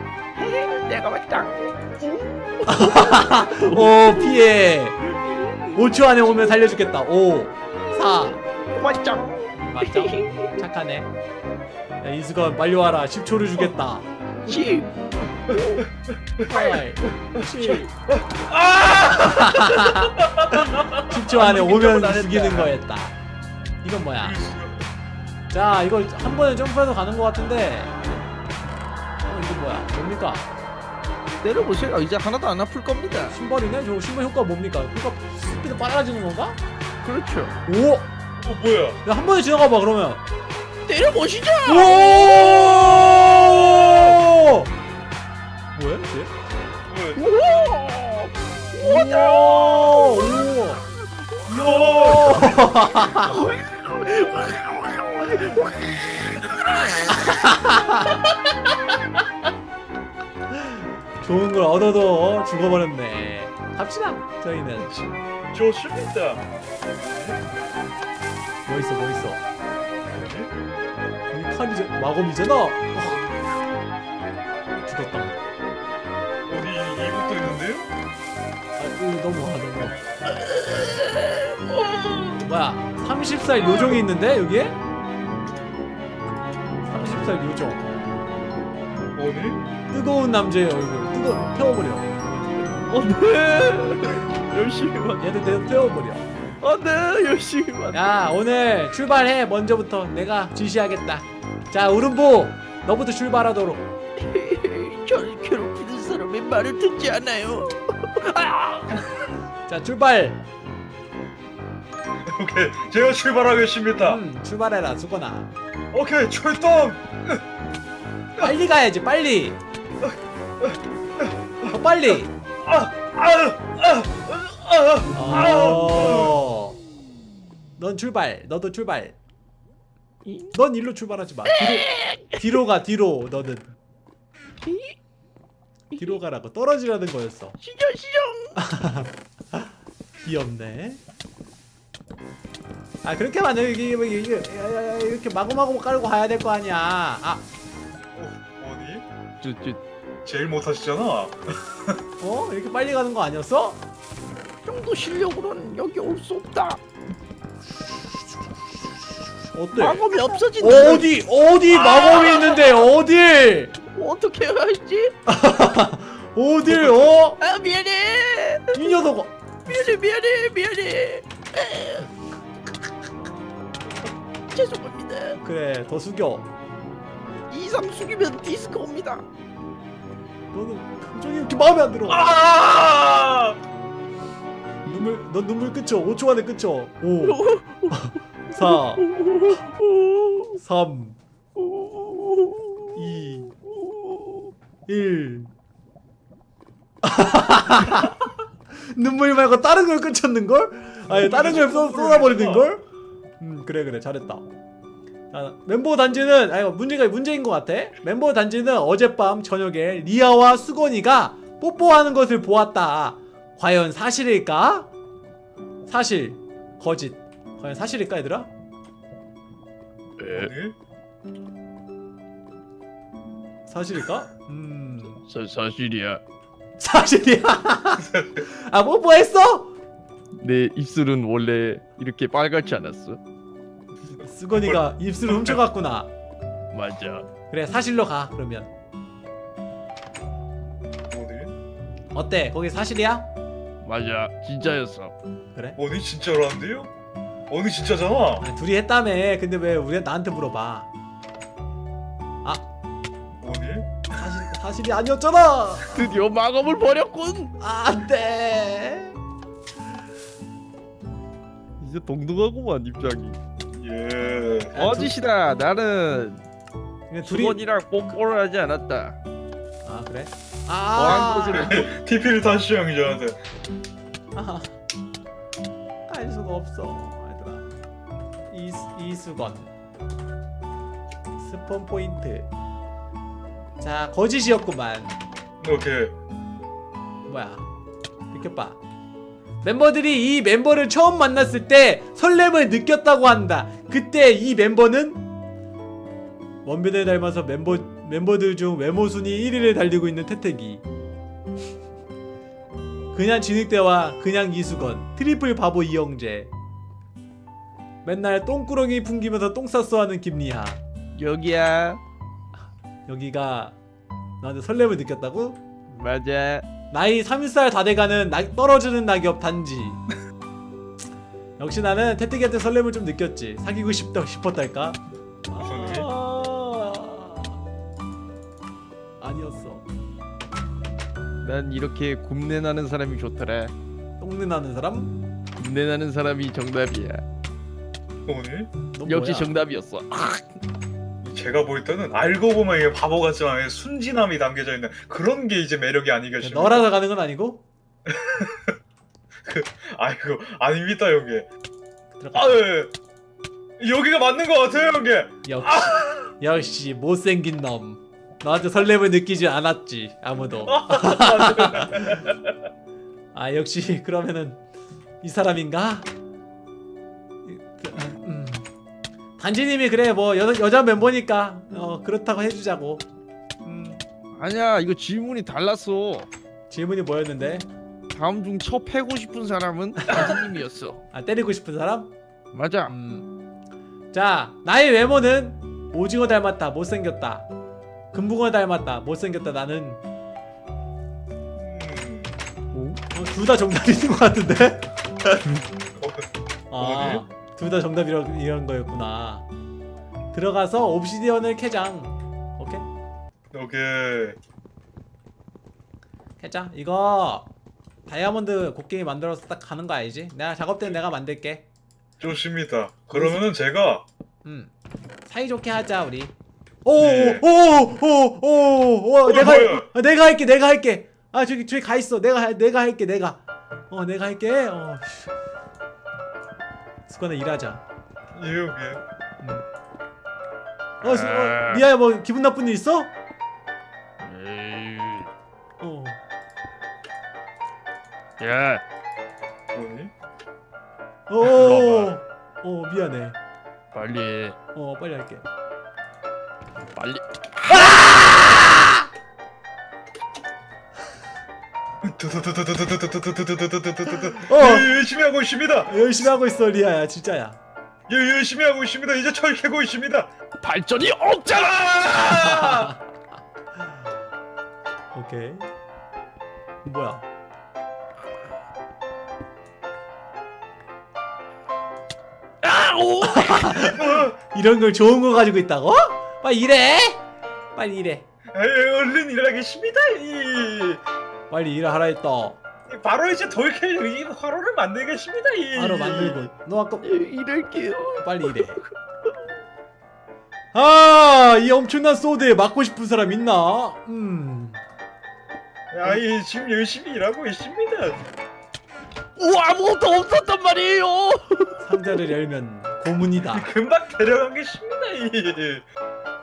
내가 왔다 오 피해. 5초 안에 오면 살려주겠다. 5 4 왔다 맞죠? 착하네. 야 이수건 빨리 와라. 10초를 주겠다. 10 8 7 10초 안에 오면 죽이는 거였다 이건 뭐야 자 이걸 한 번에 점프해서 가는 거 같은데 어 이게 뭐야 뭡니까 때려보세요 이제 하나도 안 아플 겁니다 신발이네? 저 신발 효과 뭡니까? 효과 스피드 빨라지는 건가? 그렇죠 오! 어, 뭐야? 야, 한 번에 지나가 봐, 그러면. 때려보시죠 오! 뭐야, 쟤? 뭐야? 우와! 우와! 좋은 걸 얻어도 죽어버렸네. 갑시다, 저희는. 좋습니다. 뭐 있어, 뭐 있어. 이 칼이제, 마검이잖아? 어. 죽었다. 넘어가 뭐야 30살 요정이 있는데 여기에? 30살 요정. 뭐니? 뜨거운 남자의 얼굴. 뜨거 태워버려. 안돼! 열심히 만 얘들 내 태워버려. 안돼! 열심히 만 야 오늘 출발해. 먼저부터 내가 지시하겠다. 자 우름보 너부터 출발하도록. 저를 괴롭히는 사람의 말을 듣지 않아요 자 출발. 오케이 제가 출발하겠습니다. 음 출발해라 수건아. 오케이 출동. 빨리 가야지 빨리. 더 빨리. 아아아아. 어. 넌 출발 너도 출발. 넌 일로 출발하지 마. 뒤로 뒤로 가 뒤로 너는 뒤로 가라고 떨어지라는 거였어 시정 시정 귀엽네 아 그렇게 만들면 이게 이게 이게 이렇게 마구마구 깔고 가야 될 거 아니야 아 뭐니? 저저 제일 못하시잖아. 어? 이렇게 빨리 가는 거 아니었어? 정도 실력으로는 여기 올 수 없다 어때? 마검이 없어진다 어디 어디 마법이 있는데 어디 어떻게 해야 할지? 어디 어? 아 미안해. 이 녀석. 미안해 미안해 미안해. 죄송합니다. 그래 더 숙여. 이상 숙이면 디스크 옵니다. 너는 감정이 이렇게 마음에 안 들어. 아! 눈물 넌 눈물 끝죠 5초 안에 끝죠 5 4 3 2 1 눈물 말고 다른 걸 끝쳤는걸? 아니 다른 걸 쏟- 쏟아버리는걸? 음 그래 그래 잘했다 자, 멤버 단지는 아니 문제가 문제인 것 같아 멤버 단지는 어젯밤 저녁에 리아와 수건이가 뽀뽀하는 것을 보았다 과연 사실일까? 사실 거짓 과연 사실일까 얘들아? 뭐니? 사실일까? 음. 사, 사실이야. 사실이야? 아 뽀뽀했어? 내 입술은 원래 이렇게 빨갛지 않았어? 수건이가 입술을 훔쳐갔구나. 맞아. 그래 사실로 가 그러면. 뭐니? 어때? 거기 사실이야? 맞아. 진짜였어. 그래? 뭐니? 진짜라는데요? 뭐니? 진짜잖아. 아, 둘이 했다며. 근데 왜 우리 나한테 물어봐 사실이 아니었잖아. 드디어 마검을 버렸군. 아, 안돼. 이제 동등하구만 입장이. 예. 거짓이다 나는 그냥 둘이 수건이랑 뽀뽀를 하지 않았다. 아 그래? 아. 것을 TP를 다시 형이 저한테. 아, 알 수가 없어 얘들아. 이, 이수건. 스폰 포인트 자 거짓이었구만. 오케이. 뭐야? 비켜봐. 멤버들이 이 멤버를 처음 만났을 때 설렘을 느꼈다고 한다. 그때 이 멤버는 원빈을 닮아서 멤버, 멤버들 중 외모 순위 1위를 달리고 있는 태태기. 그냥 진흙대와 그냥 이수건 트리플 바보 이영재. 맨날 똥구렁이 풍기면서 똥 쌌어 하는 김리하. 여기야 여기가 너한테 설렘을 느꼈다고? 맞아 나이 30살 다 돼가는 낙- 떨어지는 낙엽 단지 역시 나는 태태기한테 설렘을 좀 느꼈지 사귀고 싶다 싶었달까? 아... 아니었어 난 이렇게 굽내 나는 사람이 좋더라 똥내 나는 사람? 굽내 나는 사람이 정답이야? 너 역시 뭐야? 정답이었어 제가 볼 때는 알고 보면 이게 바보 같지만 순진함이 담겨져 있는 그런 게 이제 매력이 아니겠습니까? 너라서 가는 건 아니고? 아이고 아닙니다 형님. 들어가 아 예. 여기가 맞는 것 같아요 형님. 역시 역시 못생긴 놈 너한테 설렘을 느끼지 않았지 아무도 아 역시 그러면은 이 사람인가? 단지님이 그래 뭐 여, 여자 멤버니까 어 그렇다고 해주자고 음, 아니야 이거 질문이 달랐어 질문이 뭐였는데 다음 중쳐 패고 싶은 사람은 아지님이었어 아 때리고 싶은 사람? 맞아 음. 자 나의 외모는 오징어 닮았다 못생겼다 금붕어 닮았다. 못생겼다 나는. 음, 어, 둘다 정답인 것 같은데? 어, 아, 둘 다 정답 이런, 이런 거였구나. 들어가서 옵시디언을 캐장. 오케이? 오케이. 캐자. 이거 다이아몬드 곡괭이 만들어서 딱 가는 거 알지? 내가 작업대는 내가 만들게. 좋습니다. 그러면은 제가 음. 사이좋게 하자 우리. 네. 오오오오오 어, 내가? 아, 내가 할게 내가 할게. 아 저기 저기 가 있어. 내가 할- 내가 할게 내가. 어 내가 할게. 어. 씨. 수건아 일하자. 예, 예. 어, 수, 어 리아야 뭐 기분 나쁜 일 있어? 에이, 어. 야, 뭐니? 어. 어 미안해. 빨리 해. 어 빨리 할게. 빨리. 열심히 하고 있습니다. 열심히 하고 있어 리아야 진짜야. 예, 열심히 하고 있습니다. 이제 철 캐고 있습니다. 발전이 없잖아. 아! 오케이. 뭐야? 아, 오. 이런 걸 좋은 거 가지고 있다고? 빨리 일해. 빨리 일해. 예, 얼른 일하겠습니다. 이, 빨리 일하라 했다. 이 바로 이제 돌캐 이 화로를 만들겠습니다. 이. 바로 만들고. 너 아까 이럴게요. 빨리 일해. 아, 이 엄청난 소드에 맞고 싶은 사람 있나? 음. 야, 이 지금 열심히 일하고 있습니다. 오, 아무것도 없었단 말이에요. 상자를 열면 고문이다. 금방 데려가겠습니다. 이.